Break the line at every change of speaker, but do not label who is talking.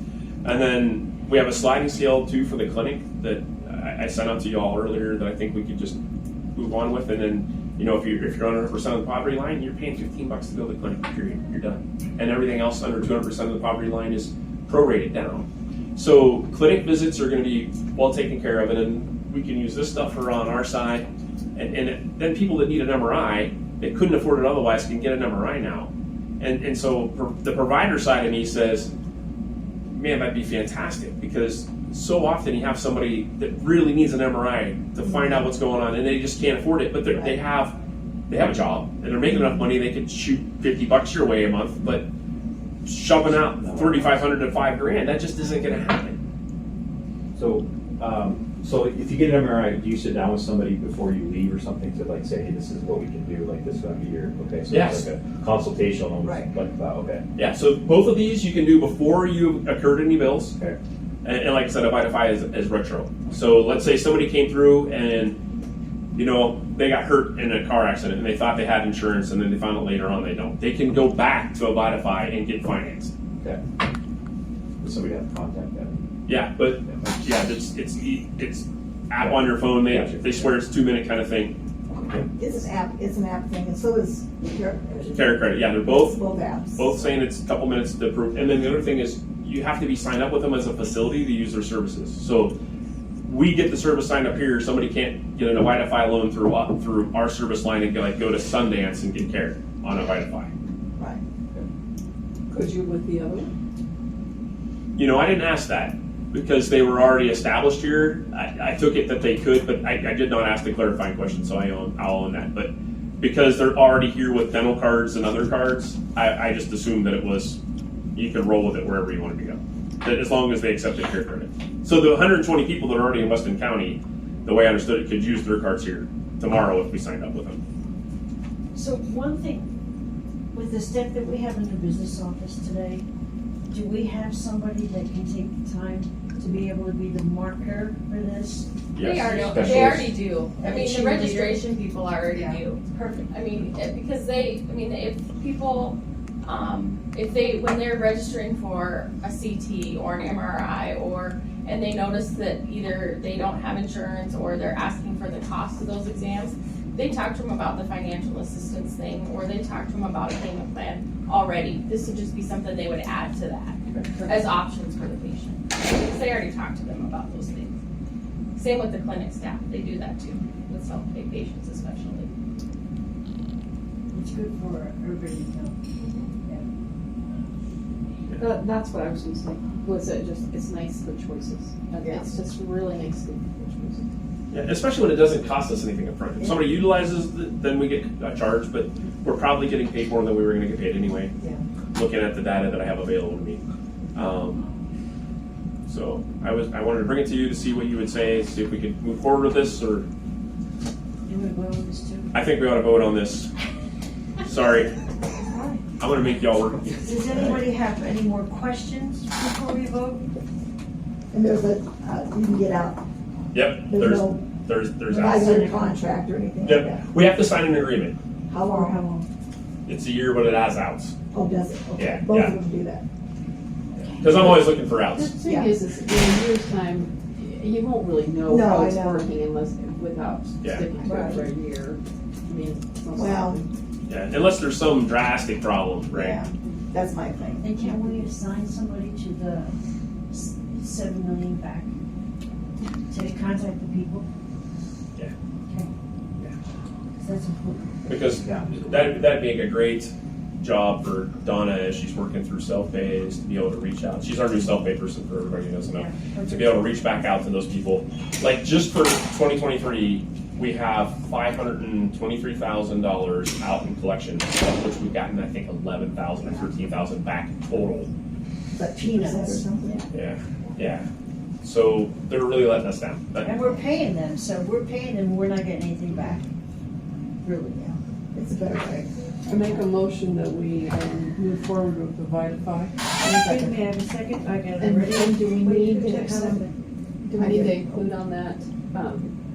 And then we have a sliding scale too for the clinic that I, I sent out to y'all earlier that I think we could just move on with. And then, you know, if you're, if you're under 100% of the poverty line, you're paying 15 bucks to go to the clinic, period, you're done. And everything else under 200% of the poverty line is prorated down. So clinic visits are gonna be well taken care of and then we can use this stuff for on our side. And, and then people that need an MRI, that couldn't afford it otherwise, can get an MRI now. And, and so pro- the provider side of me says, man, that'd be fantastic because so often you have somebody that really needs an MRI to find out what's going on and they just can't afford it, but they're- they have they have a job and they're making enough money they could shoot fifty bucks your way a month, but shoving out thirty five hundred to five grand that just isn't going to happen.
So, um, so if you get an MRI, do you sit down with somebody before you leave or something to like say, hey, this is what we can do, like this is gonna be your, okay, so
Yes.
it's like a consultation, almost
Right.
like, that, okay,
Yeah, so both of these you can do before you accrued any bills.
okay.
And, and like I said, Abidify is, is retro. So let's say somebody came through and, you know, they got hurt in a car accident and they thought they had insurance and then they found out later on they don't. They can go back to Abidify and get financed.
Okay. Does somebody have to contact them?
Yeah, but yeah, it's, it's, e- it's app on your phone. They,
Gotcha.
they swear it's two minute kind of thing.
It's an app, it's an app thing, and so is your.
Carrier credit. Yeah, they're both,
Both apps.
both saying it's a couple minutes to approve. And then the other thing is you have to be signed up with them as a facility to use their services. So we get the service signed up here, somebody can't get an Wi-Fi loan through, uh, through our service line and go, like go to Sundance and get care on a Wi-Fi.
Right.
Because you're with the other one?
You know, I didn't ask that because they were already established here. I, I took it that they could, but I, I did not ask the clarifying question, so I own, I'll own that. But because they're already here with dental cards and other cards, I, I just assumed that it was, you could roll with it wherever you wanted to go. That as long as they accepted care credit. So the hundred and twenty people that are already in Weston County, the way I understood it, could use their cards here tomorrow if we signed up with them.
So one thing, with the step that we have in the business office today, do we have somebody that can take the time to be able to be the marker for this?
They
Yes.
already,
specialist.
they already do. I mean, the
Cheerleader.
registration people already
Yeah.
do. Perfect. I mean, it- because they, I mean, if people, um, if they, when they're registering for a CT or an MRI or, and they notice that either they don't have insurance or they're asking for the cost of those exams, they talk to them about the financial assistance thing, or they talk to them about a payment plan already. This would just be something they would add to that as options for the patient. Because they already talked to them about those things. Same with the clinic staff, they do that too, with self-pay patients especially.
It's good for everybody to know.
That, that's what I was gonna say, was it just, it's nice good choices. And
Yeah.
It's just really nice good good choices.
Yeah, especially when it doesn't cost us anything upfront. If somebody utilizes, the- then we get a charge, but we're probably getting paid more than we were gonna get paid anyway.
Yeah.
Looking at the data that I have available to me. Um, So I was, I wanted to bring it to you to see what you would say, see if we could move forward with this, or
Do we well with this too?
I think we ought to vote on this. Sorry, I'm gonna make y'all work.
Does anybody have any more questions before we vote?
And there's a, uh, you can get out,
Yep,
there's
there's,
no,
there's, there's.
not a contract or anything like
Yep,
that.
we have to sign an agreement.
How long, how long?
It's a year, but it has outs.
Oh, does it? Okay.
Yeah,
Both
yeah.
of them do that.
Cause I'm always looking for
The
outs.
thing
Yeah.
is, is in a year's time, y- you won't really know
No,
how
I
it's
know.
working unless, without
Yeah.
sticking to it for a year. I mean, it's not
Well,
something-
Yeah, unless there's some drastic problem, right?
yeah, that's my thing.
And can we assign somebody to the s- seven million back? To contact the people?
Yeah.
Okay.
Yeah.
Because that's important.
Because
Yeah.
That that'd be a great job for Donna as she's working through self pay is to be able to reach out. She's our new self pay person for everybody who doesn't know. To be able to reach back out to those people. Like just for twenty twenty three, we have five hundred and twenty three thousand dollars out in collections, of which we've gotten I think eleven thousand or thirteen thousand back total.
But peanuts or something.
Yeah. Yeah. So they're really letting us down. But
And we're paying them, so we're paying them, we're not getting anything back. Really, yeah.
It's a better way.
I make a motion that we, um, move forward with the Vitify.
Okay, May I have a second? I got it
And
ready.
then do we
Wait,
need
there's
to
a
have,
second.
do we need to include on that, um,